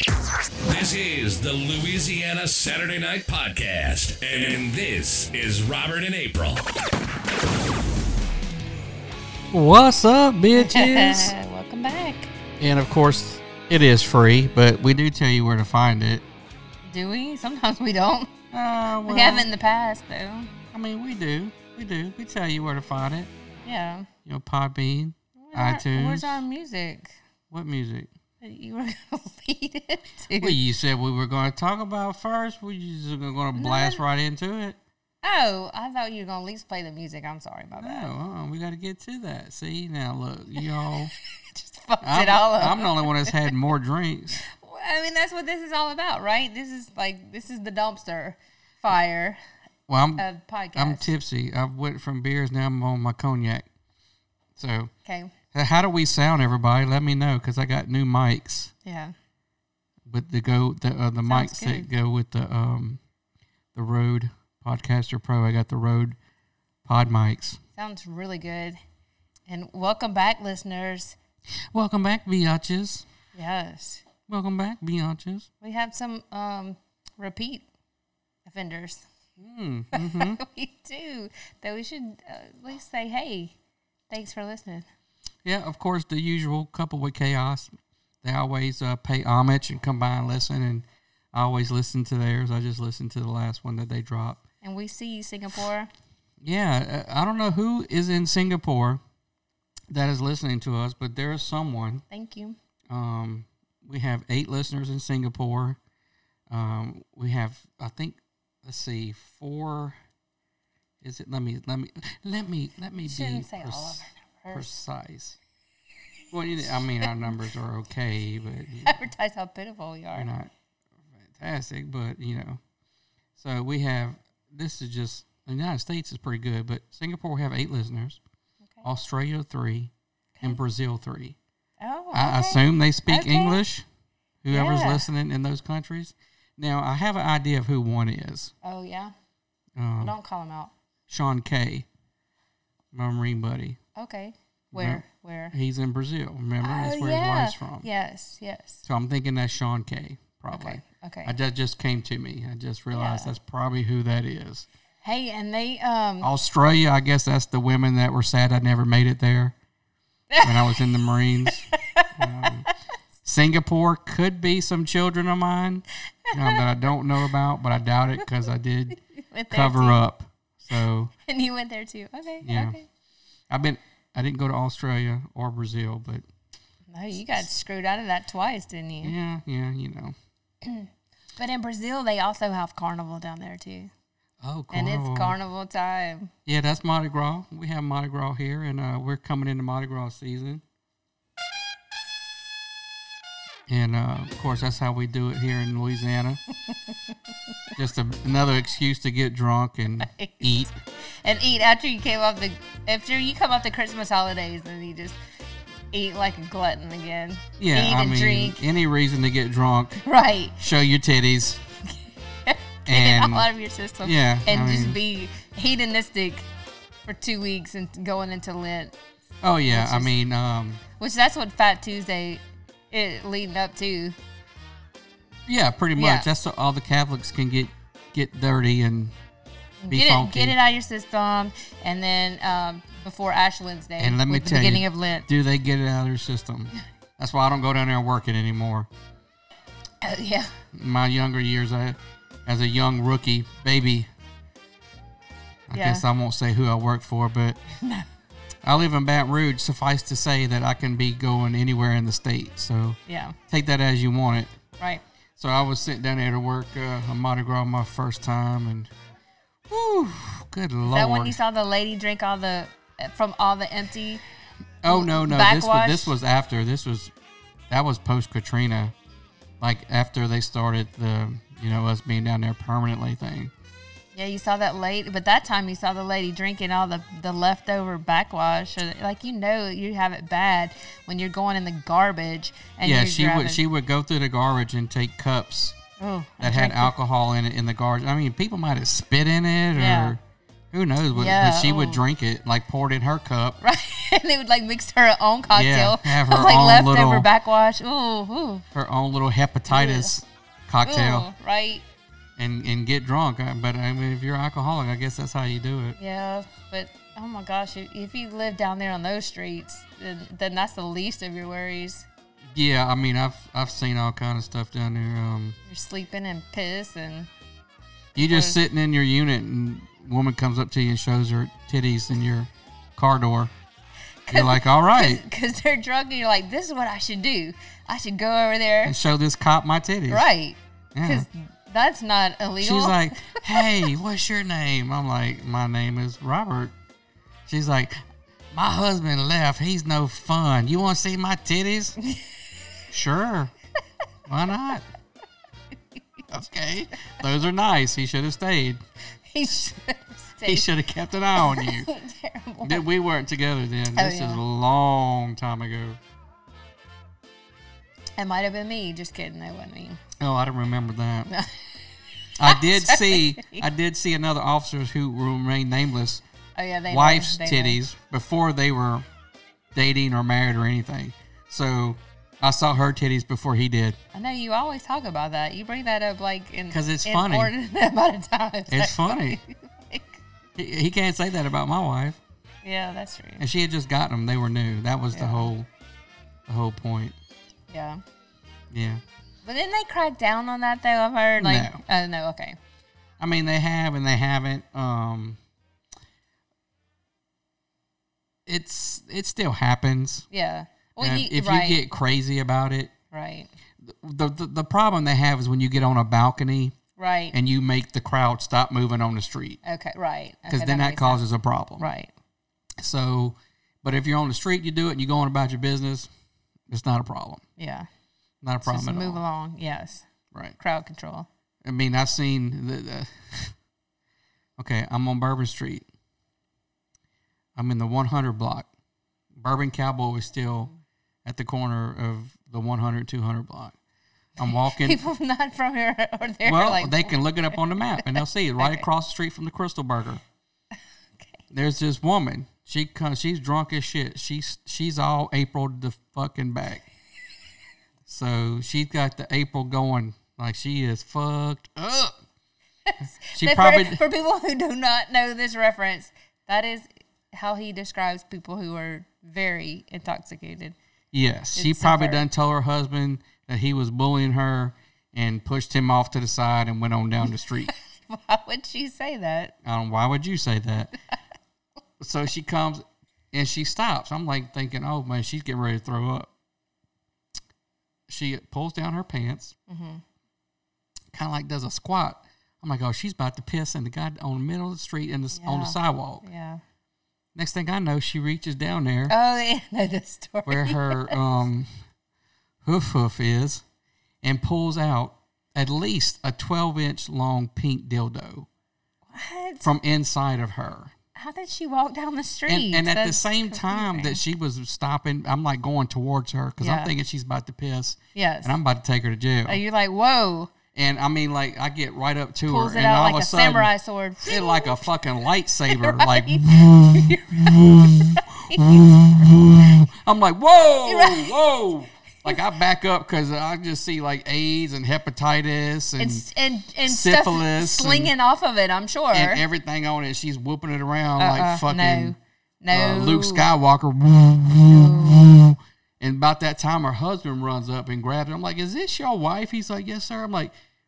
This is the Louisiana Saturday Night Podcast, and this is Robert and April. What's up, bitches? Welcome back. and of course, it is free, but we do tell you where to find it. Do we? Sometimes we don't. Uh, well, We haven't in the past, though. I mean, we do. We do. We tell you where to find it. Yeah. You know, Podbean, Where's our- iTunes. where's our music What music? that you were going to lead it to? Well, you said we were going to talk about first. We just going to blast right into it. oh, I thought you were going to at least play the music. I'm sorry about No, that. uh-uh, we got to get to that. See, now look, y'all. Just fucked I'm, it all up. I'm the only one that's had more drinks. Well, I mean, that's what this is all about, right? This is like, this is the dumpster fire Well, I'm, of podcast. I'm tipsy. I've went from beers. Now I'm on my cognac. So. Okay. Uh, How do we sound, everybody? Let me know because I got new mics Yeah. with the go the uh, the mics Sounds that go with the um the Rode Podcaster Pro. I got the Rode Pod mics. Sounds really good. And welcome back, listeners. Welcome back, biatches. Yes. Welcome back, biatches. We have some um, repeat offenders. Hmm, mm-hmm. we do. Though we should uh, at least say, hey, thanks for listening. Yeah, of course, the usual couple with chaos. They always uh, pay homage and come by and listen, and I always listen to theirs. I just listened to the last one that they dropped. And we see you, Singapore. Yeah, uh, I don't know who is in Singapore that is listening to us, but there is someone Thank you. Um, we have eight listeners in Singapore. Um, we have, I think, let's see, four. Is it? Let me, let me, let me, let me be Shouldn't say all of our numbers. precise. Well, you know, I mean, our numbers are okay, but you know, Advertise how pitiful we they're are. not fantastic. But you know, so we have. This is just the United States is pretty good, but Singapore we have eight listeners, Okay. Australia three, and Brazil three. Oh, I okay. assume they speak Okay. English. Whoever's Yeah. listening in those countries. Now I have an idea of who one is. Oh, yeah. Um, Don't call them out. Sean K, my Marine buddy. Okay. Where? Where? He's in Brazil. Remember, that's Oh, where yeah. his wife's from. Yes, yes. So I'm thinking that's Sean K. Probably. Okay. Okay. I just just came to me. I just realized Yeah. that's probably who that is. hey, and they um Australia. I guess that's the women that were sad I never made it there when I was in the Marines. Um, Singapore could be some children of mine um, that I don't know about, but I doubt it because I did went there cover too. up. So and you went there too. Okay. Yeah. Okay. I've been. I didn't go to Australia or Brazil, but No, you got screwed out of that twice, didn't you? yeah, yeah, you know. But in Brazil, they also have carnival down there too, Oh, and carnival. it's carnival time. Yeah, that's Mardi Gras. We have Mardi Gras here, and uh, we're coming into Mardi Gras season. And uh, of course, that's how we do it here in Louisiana. Just a, another excuse to get drunk and eat. And eat after you came off the after you come off the Christmas holidays, then you just eat like a glutton again. Yeah, eat I and mean, drink. any reason to get drunk, Right, show your titties. get it and all out of your system. yeah, and I mean- just be hedonistic for two weeks and going into Lent, oh yeah, It's I just- mean, um, which that's what Fat Tuesday it leading up to. yeah, pretty much. Yeah. That's so all the Catholics can get get dirty and be get funky. it, get it out of your system, and then um, before Ash Wednesday, And let me with the tell you, beginning of Lent. do they get it out of their system? That's why I don't go down there and work it anymore. Oh, yeah. In my younger years, I, as a young rookie baby, I Yeah. guess I won't say who I work for, but I live in Baton Rouge. Suffice to say that I can be going anywhere in the state. So Yeah. take that as you want it. Right. So I was sent down there to work uh, a Mardi Gras my first time, and whew, good lord! That when you saw the lady drink all the from all the empty. Oh no, no. This was, Backwash? this was after. This was that was post Katrina, like after they started the you know us being down there permanently thing. Yeah, you saw that lady, but that time you saw the lady drinking all the the leftover backwash. Or like you know you have it bad when you're going in the garbage. And yeah, you're she grabbing, would she would go through the garbage and take cups Oh, I that had drank the- alcohol in it in the garbage. I mean, people might have spit in it or Yeah. who knows, but, Yeah, but she would ooh. drink it, like poured in her cup. Right, and they would like mix her own cocktail. have It was her like own leftover little- backwash. Ooh, her own little hepatitis ooh, cocktail ooh, right? and, and get drunk. Uh, But I mean, if you're alcoholic, I guess that's how you do it. Yeah, but oh my gosh, if, if you live down there on those streets, then, then that's the least of your worries. Yeah, I mean, I've I've seen all kind of stuff down there. Um, You're sleeping and piss and you just Mm. sitting in your unit, and woman comes up to you and shows her titties in your car door. You're like, all right, because they're drunk, and you're like, this is what I should do. I should go over there, and show this cop my titties. right? Yeah. Because that's not illegal. She's like, "Hey, what's your name?" I'm like, "My name is Robert." She's like, "My husband left. He's no fun. You want to see my titties?" sure. Why not? Okay, those are nice. He should have stayed. he should He stay should have kept an eye on you. terrible. Did we weren't together then? Oh, This is yeah. a long time ago. It might have been me. Just kidding. That wasn't me. Oh, I don't remember that. I did see. I did see another officer who remained nameless. Oh yeah, they know. wife's They know. titties before they were dating or married or anything. So I saw her titties before he did. I know you always talk about that. You bring that up like in 'Cause it's in funny. Inordinate amount of times. It's funny. Like, He, he can't say that about my wife. yeah, that's true. And she had just gotten them. They were new. That was the Yeah. whole the whole point. Yeah, Yeah. but then they crack down on that though. I've heard like No. oh no, okay, I mean they have and they haven't. Um it's it still happens. yeah. Well, And you, if right, you get crazy about it, right, the, the the problem they have is when you get on a balcony right, and you make the crowd stop moving on the street. okay, right, because okay, then that makes causes a problem. sense. right, So, but if you're on the street, you do it, and you go on about your business, it's not a problem. yeah. Not a problem Just at move all. along. Yes, Right. crowd control. I mean, I've seen the, the okay, I'm on Bourbon Street. I'm in the 100 block. Bourbon Cowboy is still at the corner of the 100, 200 block. I'm walking. People not from here or there. Well, like, they can look it up on the map and they'll see it right Okay. across the street from the Crystal Burger. There's this woman. She comes. She's drunk as shit. She's she's all April the fucking back. So she's got the April going like she is fucked up. She That probably for, for people who do not know this reference, that is how he describes people who are very intoxicated. yes. She it's so probably far. done told her husband that he was bullying her and pushed him off to the side and went on down the street. Why would she say that? Um, why would you say that? so she comes and she stops. I'm like thinking, oh man, she's getting ready to throw up. She pulls down her pants, Mm-hmm. kind of like does a squat. I'm like, oh, she's about to piss in the guy on the middle of the street and the on the Yeah. sidewalk. Yeah. Next thing I know, she reaches down there Oh, yeah, I know this story. where her um, hoof hoof is and pulls out at least a 12 inch long pink dildo What? from inside of her. How did she walk down the street? and, and at the That's same time that confusing. she was stopping, I'm like going towards her because Yeah. I'm thinking she's about to piss, yes, and I'm about to take her to jail. Are you like whoa? and I mean, like I get right up to Pulls her, it and out all like of a a sudden, samurai sword. it like a fucking lightsaber. Like I'm like, whoa, Right. whoa. Like I back up because I just see like AIDS and hepatitis and and and, s- and and syphilis stuff and- slinging off of it. I'm sure. everything on it. She's whooping it around Uh-uh, like fucking no, no uh, Luke Skywalker. And about that time, her husband runs up and grabs her. I'm like, "Is this your wife?" He's like, "Yes, sir." I'm like,